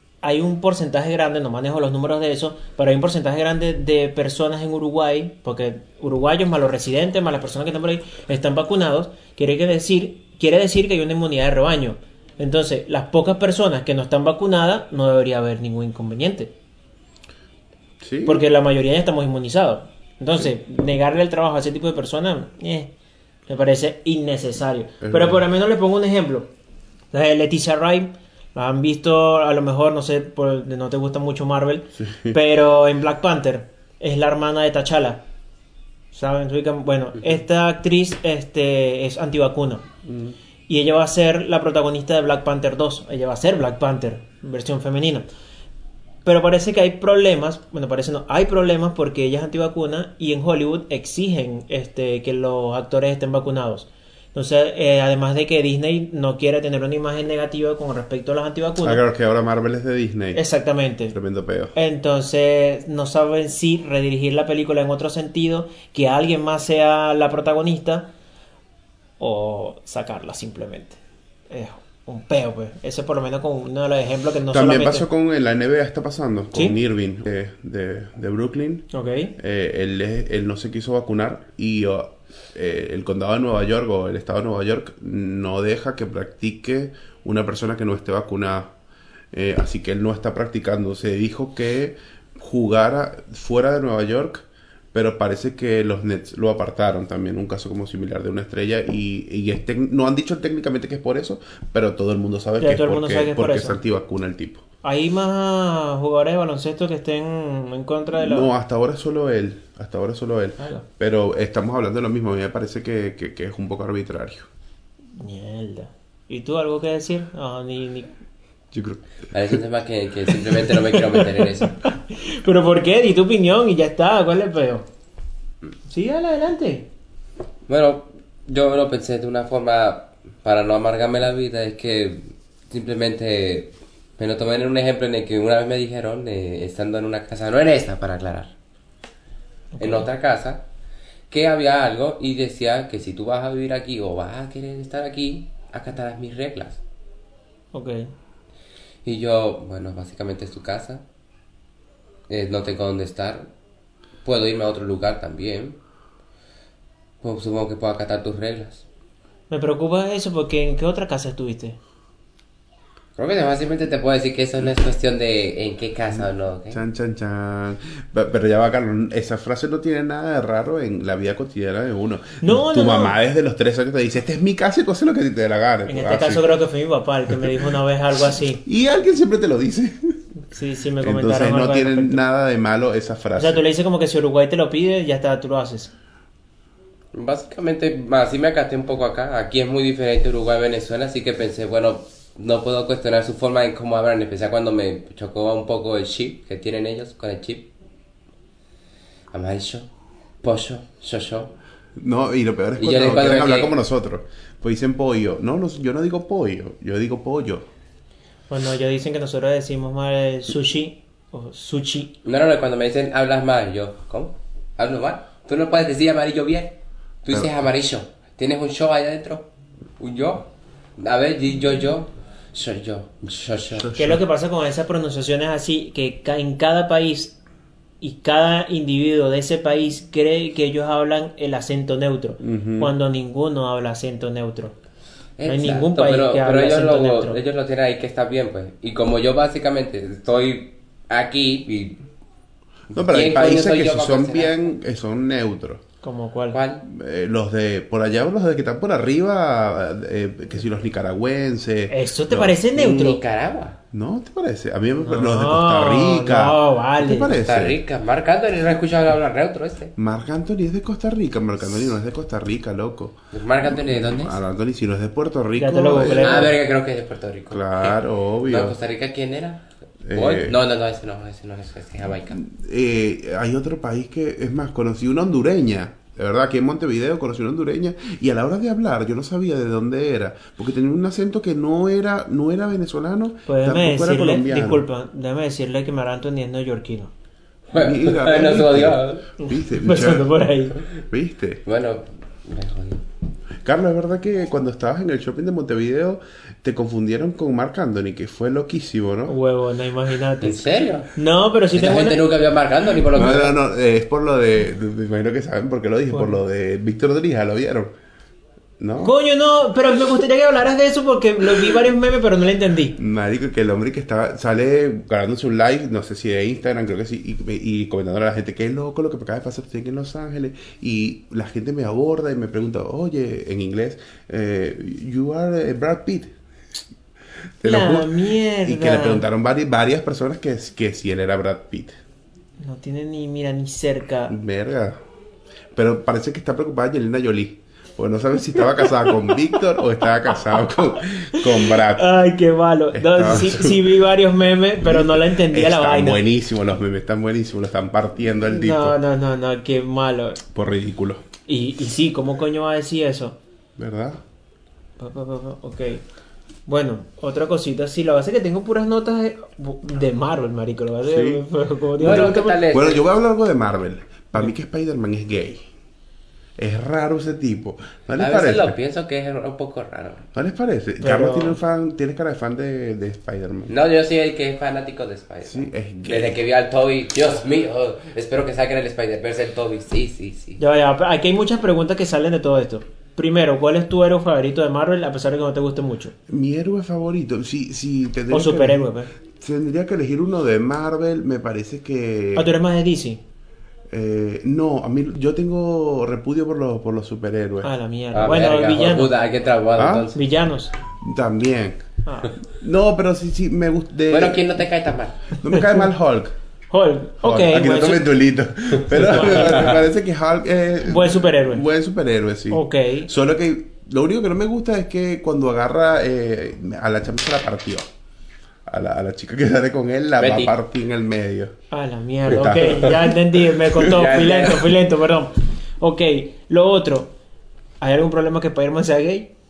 hay un porcentaje grande, no manejo los números de eso, pero hay un porcentaje grande de personas en Uruguay, porque uruguayos más los residentes, más las personas que están por ahí, están vacunados, quiere que decir, quiere decir que hay una inmunidad de rebaño. Entonces, las pocas personas que no están vacunadas, no debería haber ningún inconveniente. Sí. Porque la mayoría ya estamos inmunizados. Entonces, negarle el trabajo a ese tipo de personas eh, me parece innecesario. Pero verdad. por lo menos le pongo un ejemplo. La de Leticia Wright, la han visto, a lo mejor, no sé, por- no te gusta mucho Marvel, pero en Black Panther es la hermana de T'Challa. ¿Saben? Se ubican- Bueno, esta actriz este, es antivacuna. Y ella va a ser la protagonista de Black Panther 2. Ella va a ser Black Panther, versión femenina. Pero parece que hay problemas, bueno, parece no, hay problemas porque ella es antivacuna y en Hollywood exigen este, que los actores estén vacunados. Entonces, eh, además de que Disney no quiere tener una imagen negativa con respecto a los Ah, antivacunas. claro, que ahora Marvel es de Disney. Exactamente. Tremendo peo. Entonces, no saben si redirigir la película en otro sentido, que alguien más sea la protagonista, o sacarla simplemente. Es un peo, pues. Ese por lo menos con uno de los ejemplos que no También solamente... pasó con en la NBA, está pasando, con ¿Sí? Irving eh, de, de Brooklyn. Ok. Eh, él, es- él no se quiso vacunar y oh, eh, el condado de Nueva York o el estado de Nueva York no deja que practique una persona que no esté vacunada. Eh, así que él no está practicando. Se dijo que jugara fuera de Nueva York, pero parece que los Nets lo apartaron también. Un caso como similar de una estrella. Y, y es tec- no han dicho técnicamente que es por eso, pero todo el mundo sabe Ya que es todo el mundo porque, sabe que es por porque eso. es antivacuna el tipo. ¿Hay más jugadores de baloncesto que estén en contra de Ah, la... No, hasta ahora es solo él. Hasta ahora es solo él. Ala. Pero estamos hablando de lo mismo. A mí me parece que, que- que es un poco arbitrario. Mierda. ¿Y tú algo que decir? No, ni, ni- Yo creo. Parece un tema que, que simplemente no me quiero meter en eso. ¿Pero por qué? Di tu opinión y ya está. ¿Cuál es el peo? Mm. Sí, dale, adelante. Bueno, yo lo pensé de una forma para no amargarme la vida, es que simplemente me lo tomé en un ejemplo en el que una vez me dijeron, eh, estando en una casa, no en esta para aclarar, en otra casa, que había algo y decía que si tú vas a vivir aquí o vas a querer estar aquí, acatarás mis reglas. Ok. Y yo, bueno, básicamente es tu casa, eh, no tengo dónde estar, puedo irme a otro lugar también, pues supongo que puedo acatar tus reglas. Me preocupa eso porque ¿en qué otra casa estuviste? Creo que fácilmente te puedo decir que eso no es cuestión de en qué casa o no, ¿ok? Chan, chan, chan. Pe- Pero ya va, Carlos. Esa frase no tiene nada de raro en la vida cotidiana de uno. No, Tu no, mamá no. desde los tres años te dice: Este es mi casa y tú haces lo que te dé la gana. En Tú, este ah, caso sí. creo que fue mi papá el que me dijo una vez algo así. Y alguien siempre te lo dice. Sí, sí, me comentaron Entonces algo no al tiene respecto. nada de malo esa O frase. sea, tú le dices como que si Uruguay te lo pide, ya está, tú lo haces. Básicamente, así me acaté un poco acá. Aquí es muy diferente Uruguay Venezuela, así que pensé, bueno, no puedo cuestionar su forma en cómo hablan, en especial cuando me chocó un poco el chip que tienen ellos con el chip. Amarillo, pollo, yo, yo. No, y lo peor es Y yo cuando les cuento quieren hablar que- como nosotros. Pues dicen pollo. No, no, yo no digo pollo. Yo digo pollo. Bueno, ellos dicen que nosotros decimos mal eh, sushi o sushi. No, no, no, cuando me dicen hablas mal, yo, ¿cómo? ¿Hablo mal? Tú no puedes decir amarillo bien. Tú dices amarillo. ¿Tienes un yo allá adentro? ¿Un yo? A ver, di yo, yo. Soy yo, yo, yo. ¿Qué es lo que pasa con esas pronunciaciones así? Que ca- en cada país y cada individuo de ese país cree que ellos hablan el acento neutro, cuando ninguno habla acento neutro. No hay ningún país pero, que pero hable ellos, acento lo, neutro. ellos lo tienen ahí que está bien, pues. Y como yo básicamente estoy aquí y No, pero hay ¿Quién coño países soy que yo sí para son cancelar? bien, que son neutros. Como cuál. ¿Cuál? Eh, los de por allá, los de que están por arriba, eh, que si los nicaragüenses. ¿Eso te los- parece neutro? Nicaragua. ¿No te parece? A mí me No, los de Costa Rica. no, vale. ¿Qué te parece? Costa Rica. Marc Anthony no he escuchado hablar neutro este. Marc Anthony es de Costa Rica. Marc Anthony no es de Costa Rica, loco. Marc Anthony, ¿de dónde es? Marc Anthony, si no es de Puerto Rico. Ya te lo eh, googleé. Ah, verga, creo que es de Puerto Rico. Claro, obvio. No, Costa Rica, ¿quién era? Eh. ¿Boy? No, no, no, ese no, ese no, ese es Jamaica. Eh, hay otro país que, es más, conocí una hondureña. De verdad, que en Montevideo conocí una hondureña. Y a la hora de hablar, yo no sabía de dónde era. Porque tenía un acento que no era, no era venezolano, Pues déjame tampoco era decirle, colombiano. disculpa, déjame decirle que Marc Anthony es neoyorquino. Mira, Nos ¿viste? odió. ¿Viste? Empezando por ahí. ¿Viste? Bueno, me jodí. Carlos, es verdad que cuando estabas en el shopping de Montevideo te confundieron con Marc Anthony, que fue loquísimo, ¿no? Huevo, no imagínate. ¿En serio? No, pero si Esta tengo gente una... nunca vio a Marc Anthony por lo No, que... no, no, eh, es por lo de, me imagino que saben por qué lo dije, por lo de Víctor Drija, ¿lo vieron? ¿No? Coño, no, pero me gustaría que hablaras de eso porque lo vi varios memes, pero no lo entendí. Marico, que el hombre que estaba, sale grabándose un live, no sé si de Instagram, creo que sí, y, y comentándole a la gente, qué loco lo que me acaba de pasar, estoy aquí en Los Ángeles, y la gente me aborda y me pregunta, oye, en inglés, eh, you are eh, Brad Pitt. Te lo La juro. mierda. Y que le preguntaron vari- varias personas que, que si él era Brad Pitt. No tiene ni, mira, ni cerca. Verga. Pero parece que está preocupada Angelina Jolie. Porque no sabe si estaba casada con Víctor o estaba casada con, con Brad. Ay, qué malo. No, Estaba- sí, sí vi varios memes, pero no la entendía la están vaina. buenísimos los memes, están buenísimos, lo están partiendo el tipo. No, no, no, no, qué malo. Por ridículo, Y, y sí, ¿cómo coño va a decir eso? ¿verdad? Pa, pa, pa, pa, Ok. Bueno, otra cosita, sí, la base que tengo puras notas de, de Marvel, marico. Lo base, Sí. pero como digo, Bueno, no, ¿qué tal este? es? eh. Bueno, yo voy a hablar algo de Marvel. Para mí que Spider-Man es gay. Es raro ese tipo. ¿No les a veces parece? lo pienso que es un poco raro. ¿No les parece? Carlos tiene un fan, tienes cara de fan de, de Spider-Man. No, yo soy el que es fanático de Spider-Man. Sí, es gay. Desde que vi al Toby, Dios mío, espero que saquen el Spider-Verse el Toby. Sí, sí, sí. Ya, ya, aquí hay muchas preguntas que salen de todo esto. Primero, ¿cuál es tu héroe favorito de Marvel a pesar de que no te guste mucho? Mi héroe favorito, si, si tendría O que- superhéroe, pues. Tendría que elegir uno de Marvel, me parece que... Ah, tú eres más de DC. eh, no, a mí yo tengo repudio por los, por los superhéroes. Ah, la mierda. Ah, bueno, verga, villanos. joder, puta, hay que trabajar ¿Ah? entonces. Villanos. También. Ah. No, pero sí, sí, me gusta... de- Bueno, ¿quién no te cae tan mal? No me cae mal Hulk. Hulk. Ok, Hulk. buen, Aquí no tomen su- tulito. Pero me parece que Hulk es... buen superhéroe. Buen superhéroe, sí. Ok. Solo que lo único que no me gusta es que cuando agarra eh, a la chama se la partió. A la, a la chica que sale con él la va a Betty. partir en el medio. Ah, la mierda. Está. Ok, ya entendí. Me contó. Ya, fui ya. lento, fui lento, perdón. Ok, lo otro. ¿Hay algún problema que Spider-Man sea gay?